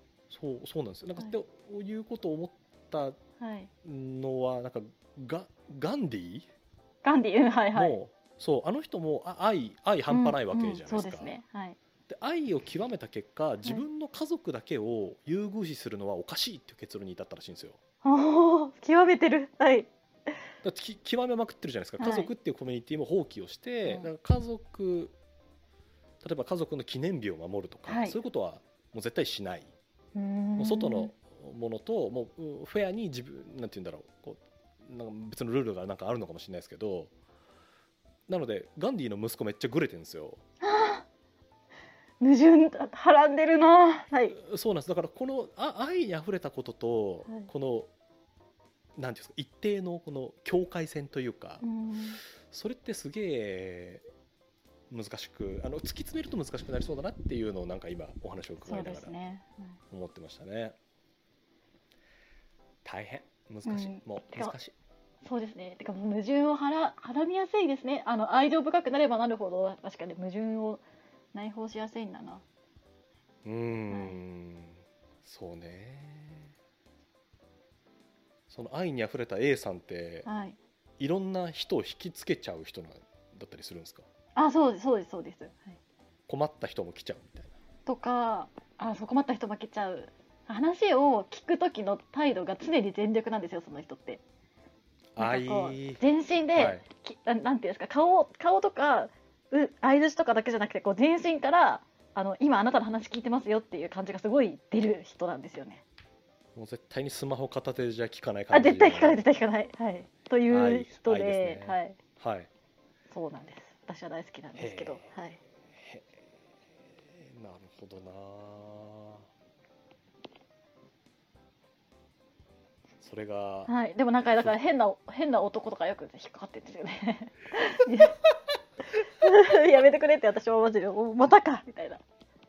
そうそうなんですよなんか、はいっていうことを思ったはい。のはなんかガガンディガンディうんはいも、はい。そうあの人もあ愛愛半端ないわけじゃないですか。うんうんそうですね。 はい。で愛を極めた結果自分の家族だけを優遇視するのはおかしいっていう結論に至ったらしいんですよ。おお極めてる。はい。だってき極めまくってるじゃないですかはい家族っていうコミュニティも放棄をして、うんだから家族例えば家族の記念日を守るとか、はいそういうことはもう絶対しない、ももう外のものともううんフェアに自分なんて言うんだろうこうなんか別のルールがなんかあるのかもしれないですけどなのでガンディの息子めっちゃグレてるんですよ。矛盾だはらんでるな。はい。そうなんですだからこのあ愛にあふれたことと、はいこのなんていうんですか一定のこの境界線というか、うんそれってすげえ難しくあの突き詰めると難しくなりそうだなっていうのをなんか今お話を伺そういなでがすらね。思ってましたね大変難しい、うんもうてか難しいそうですね。てか矛盾をはらはらみやすいですね。あの愛情深くなればなるほど確かに矛盾を内包しやすいんだな。うーん、そうねその愛にあふれた A さんってはい。いろんな人を引きつけちゃう人なんだったりするんですかあそうですそうですそうです。はい、困った人も来ちゃうみたいとかあそう困った人負けちゃう。話を聞く時の態度が常に全力なんですよその人って。な。なんかこう愛全身で、はいきななんていうんですか顔顔とかう相槌とかだけじゃなくてこう全身からあの今あなたの話聞いてますよっていう感じがすごい出る人なんですよね。もう絶対にスマホ片手じゃ聞かない感じ。あ絶対聞かない絶対聞かない、はい、という人で,、はいははいいですねはい。そうなんです私は大好きなんですけどへ、はい、えーなるほどなあ。それが、はい、でもなんかだから変な変な男とかよく引っかかってるんですよね。 やめてくれって私はマジでおまたかみたいな。